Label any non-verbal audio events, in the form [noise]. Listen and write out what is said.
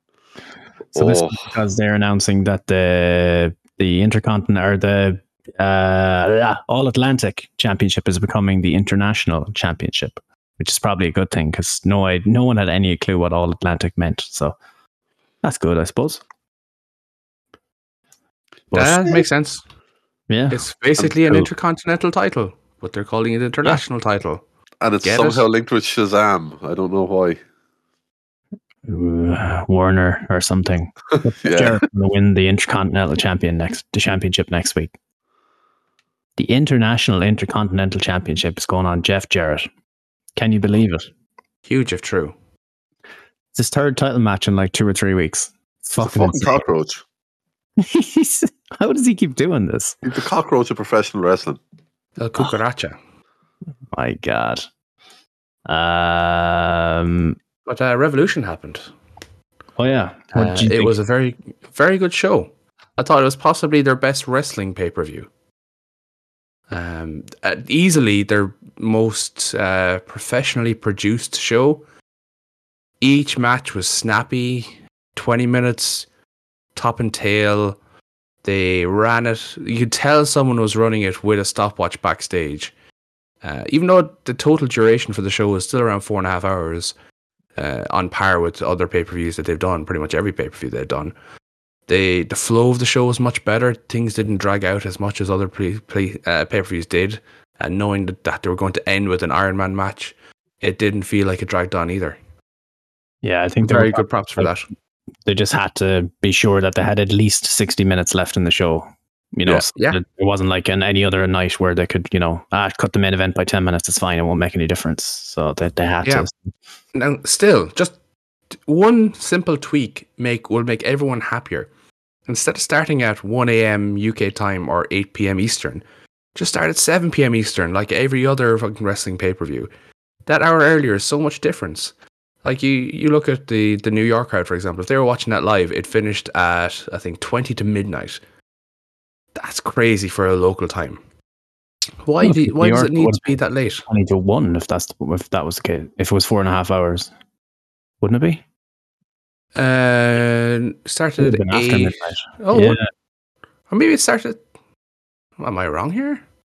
So this oh, is because they're announcing that the the intercontinental or the uh, all Atlantic Championship is becoming the international championship, which is probably a good thing because no, I, no one had any clue what all Atlantic meant. So that's good, I suppose. But, That makes sense. yeah, It's basically an intercontinental title, but they're calling it international title. and it's Get it? somehow linked with Shazam. I don't know why. Warner or something. [laughs] Yeah, Jarrett win the intercontinental champion next the championship next week. The international intercontinental championship is going on Jeff Jarrett. Can you believe it? Huge if true. It's his third title match in like two or three weeks. It's He's a fucking, fucking cockroach. [laughs] How does he keep doing this? He's the cockroach of professional wrestling. El Cucaracha. My God. Um. But uh, Revolution happened. Oh yeah. Uh, it think? was a very, very good show. I thought it was possibly their best wrestling pay per view. Um, uh, easily their most uh, professionally produced show. Each match was snappy, twenty minutes, top and tail. They ran it. You could tell someone was running it with a stopwatch backstage. Uh, even though the total duration for the show was still around four and a half hours, uh, on par with other pay per views that they've done. Pretty much every pay per view they've done. They the flow of the show was much better. Things didn't drag out as much as other pre, pre, uh, pay per views did. And knowing that, that they were going to end with an Iron Man match, it didn't feel like it dragged on either. yeah. I think Very good props for that. They just had to be sure that they had at least sixty minutes left in the show. You know, Yeah. so Yeah. it wasn't like an any other night where they could, you know, ah, cut the main event by ten minutes. It's fine. It won't make any difference. So they they had Yeah. to. Now, still, just one simple tweak make will make everyone happier. Instead of starting at 1 a.m. UK time or 8 p.m. Eastern, just start at 7 p.m. Eastern, like every other fucking wrestling pay per view. That hour earlier is so much difference. Like you, you look at the the New York crowd, for example. If they were watching that live, it finished at I think 20 to midnight. That's crazy for a local time. Why Well, do, why does York it need to be that late? twenty to one if that's the, if that was the case. If it was four and a half hours, wouldn't it be? Uh, started would at have after eight. midnight. Oh, yeah. Or maybe it started. Am I wrong here?